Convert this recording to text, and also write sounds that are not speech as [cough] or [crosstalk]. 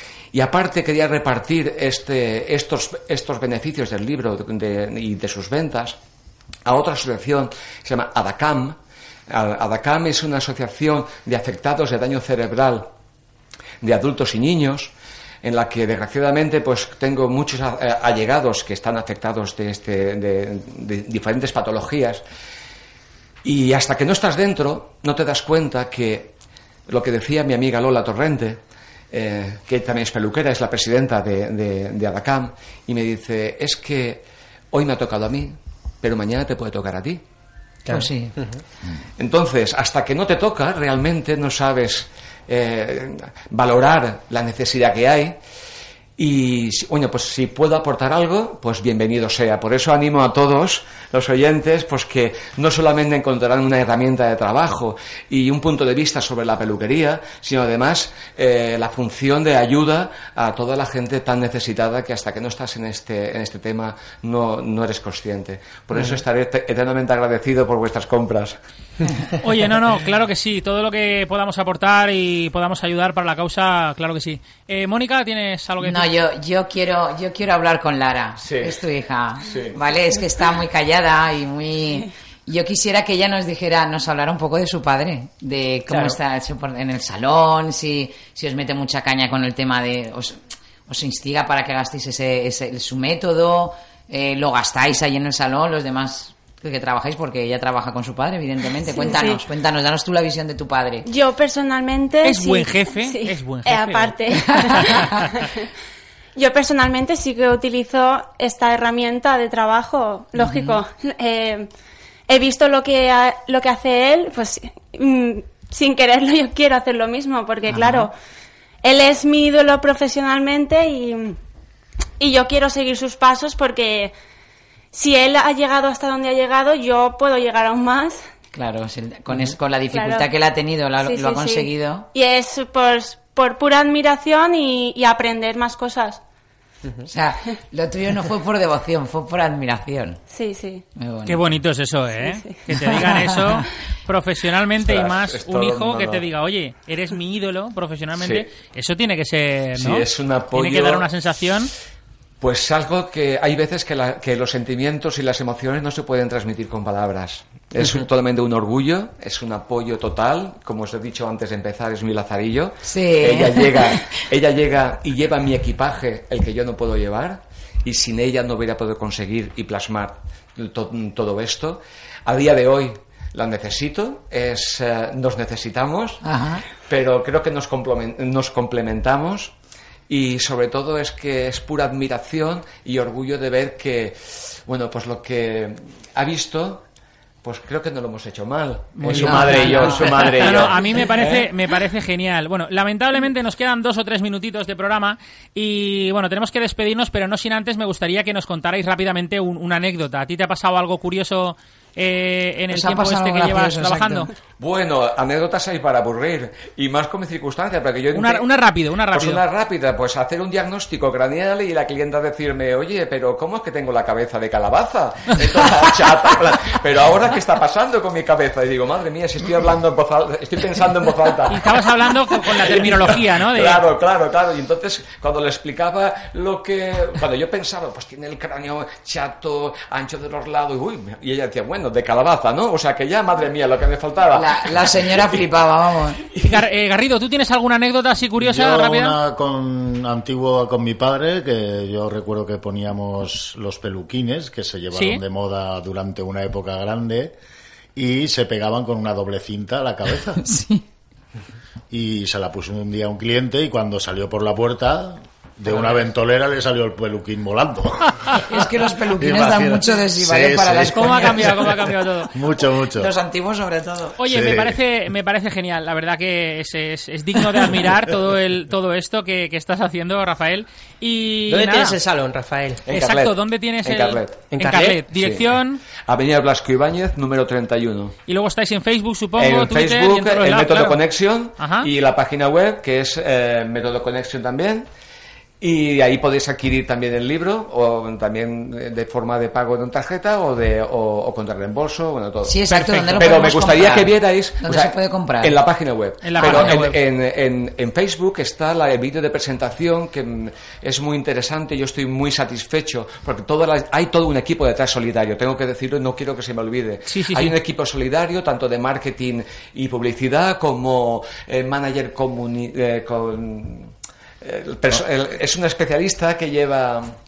y aparte quería repartir este, estos, estos beneficios del libro y de sus ventas a otra asociación que se llama ADACAM. ADACAM es una asociación de afectados de daño cerebral de adultos y niños en la que desgraciadamente pues tengo muchos eh, allegados que están afectados de, este, de diferentes patologías y hasta que no estás dentro no te das cuenta que lo que decía mi amiga Lola Torrente eh, que también es peluquera, es la presidenta de, de, de ADACAM y me dice es que hoy me ha tocado a mí pero mañana te puede tocar a ti Pues sí. entonces, hasta que no te toca, realmente no sabes eh, valorar la necesidad que hay. Y, bueno, pues si puedo aportar algo, pues bienvenido sea. Por eso animo a todos los oyentes, pues que no solamente encontrarán una herramienta de trabajo y un punto de vista sobre la peluquería, sino además eh, la función de ayuda a toda la gente tan necesitada que hasta que no estás en este, en este tema no, no eres consciente. Por eso estaré te- eternamente agradecido por vuestras compras. [laughs] Oye, no, no, claro que sí. Todo lo que podamos aportar y podamos ayudar para la causa, claro que sí. Eh, Mónica, ¿tienes algo que No, decir? Yo, yo quiero, yo quiero hablar con Lara. Es tu hija. Vale, es que está muy callada y muy. Yo quisiera que ella nos dijera, nos hablara un poco de su padre, de cómo Claro. está en el salón, si, si os mete mucha caña con el tema de, os, os instiga para que gastéis ese, ese- su método, eh, lo gastáis ahí en el salón, los demás que, trabajáis, porque ella trabaja con su padre, evidentemente. Sí, cuéntanos, sí. cuéntanos, danos tú la visión de tu padre. Yo personalmente... Es sí- buen jefe, sí. es buen Eh, jefe. aparte. [laughs] [laughs] Yo personalmente sí que utilizo esta herramienta de trabajo, lógico. [laughs] Eh, he visto lo que, ha- lo que hace él, pues mm, sin quererlo [laughs] yo quiero hacer lo mismo, porque Ajá. claro, él es mi ídolo profesionalmente y, y yo quiero seguir sus pasos porque si él ha llegado hasta donde ha llegado, yo puedo llegar aún más. Claro, con, es- con la dificultad Claro. que él ha tenido, Sí, lo ha sí, sí. conseguido. Y es por, por pura admiración y, y aprender más cosas. O sea, lo tuyo no fue por devoción, fue por admiración. Sí, sí. Muy bonito. Qué bonito es eso, ¿eh? Que te digan eso profesionalmente [laughs] y más un hijo no, que te diga, oye, eres mi ídolo profesionalmente. Sí. Eso tiene que ser, Sí, ¿no? es un apoyo- Tiene que dar una sensación. Pues algo que hay veces que, la- que los sentimientos y las emociones no se pueden transmitir con palabras. Es totalmente un orgullo, es un apoyo total. Como os he dicho antes de empezar, es mi lazarillo. Sí. Ella llega, [laughs] ella llega y lleva mi equipaje, el que yo no puedo llevar, y sin ella no hubiera podido conseguir y plasmar to- todo esto. A día de hoy la necesito, es, eh, nos necesitamos Ajá. pero creo que nos, nos complementamos y sobre todo es que es pura admiración y orgullo de ver que, bueno, pues lo que ha visto, pues creo que no lo hemos hecho mal. Muy Eh, su bien. madre y yo, su madre y no, yo. no, a mí me parece, ¿Eh? me parece genial. Bueno, lamentablemente nos quedan dos o tres minutitos de programa y bueno, tenemos que despedirnos, pero no sin antes me gustaría que nos contarais rápidamente un- una anécdota. ¿A ti te ha pasado algo curioso eh, en el Pues tiempo este que llevas trabajando? Bueno, anécdotas hay para aburrir y más con mi circunstancia, porque yo Una, una rápido, una Pues rápido. una rápida, pues hacer un diagnóstico craneal y la clienta decirme, oye, pero ¿cómo es que tengo la cabeza de calabaza? Chata, [laughs] pero ahora qué está pasando con mi cabeza? Y digo, madre mía, si estoy hablando en voz alta, estoy pensando en voz alta. Y estabas hablando con, con la terminología, ¿no? De- Claro, claro, claro. Y entonces, cuando le explicaba lo que. Cuando yo pensaba, pues tiene el cráneo chato, ancho de los lados, uy, y ella decía, bueno, de calabaza, ¿no? O sea que ya, madre mía, lo que me faltaba. La, la señora [laughs] flipaba, vamos. Gar- eh, Garrido, ¿tú tienes alguna anécdota así curiosa, Yo rápida? una con antigua con mi padre, que yo recuerdo que poníamos los peluquines, que se llevaron Sí. de moda durante una época grande, y se pegaban con una doble cinta a la cabeza. [laughs] Y se la puso un día a un cliente y cuando salió por la puerta, de una ventolera le salió el peluquín volando. [laughs] Es que los peluquines dan mucho de sí, Sí, ¿vale? Para sí. las ¿Cómo ha cambiado, cómo ha cambiado todo? [laughs] Mucho, mucho. Los antiguos sobre todo. Oye, Sí. me parece me parece genial. La verdad que es, es, es digno de admirar todo el todo esto que, que estás haciendo, Rafael. Y ¿Dónde nada. tienes el salón, Rafael? En Exacto, Carlet. ¿dónde tienes En el Carlet. En ¿En Carlet. Carlet? Dirección Sí. Avenida Blasco Ibáñez, número 31. y luego estáis en Facebook, supongo, en Twitter y Facebook, en todos el lados, método claro. Ajá. y la página web que es eh, método Connection también. Y ahí podéis adquirir también el libro, o también de forma de pago de una tarjeta o de o, o contra reembolso, bueno, todo. Sí, exacto, ¿dónde lo Pero me gustaría comprar? que vierais ¿Dónde o sea, se puede comprar? en la página web. En la Pero página en, web. En, en- en Facebook está la, el vídeo de presentación que mm, es muy interesante. Yo estoy muy satisfecho porque todo la- hay todo un equipo detrás solidario. Tengo que decirlo, no quiero que se me olvide. Sí, sí, hay sí. un equipo solidario tanto de marketing y publicidad como eh, manager comuni- eh, con el es un especialista que lleva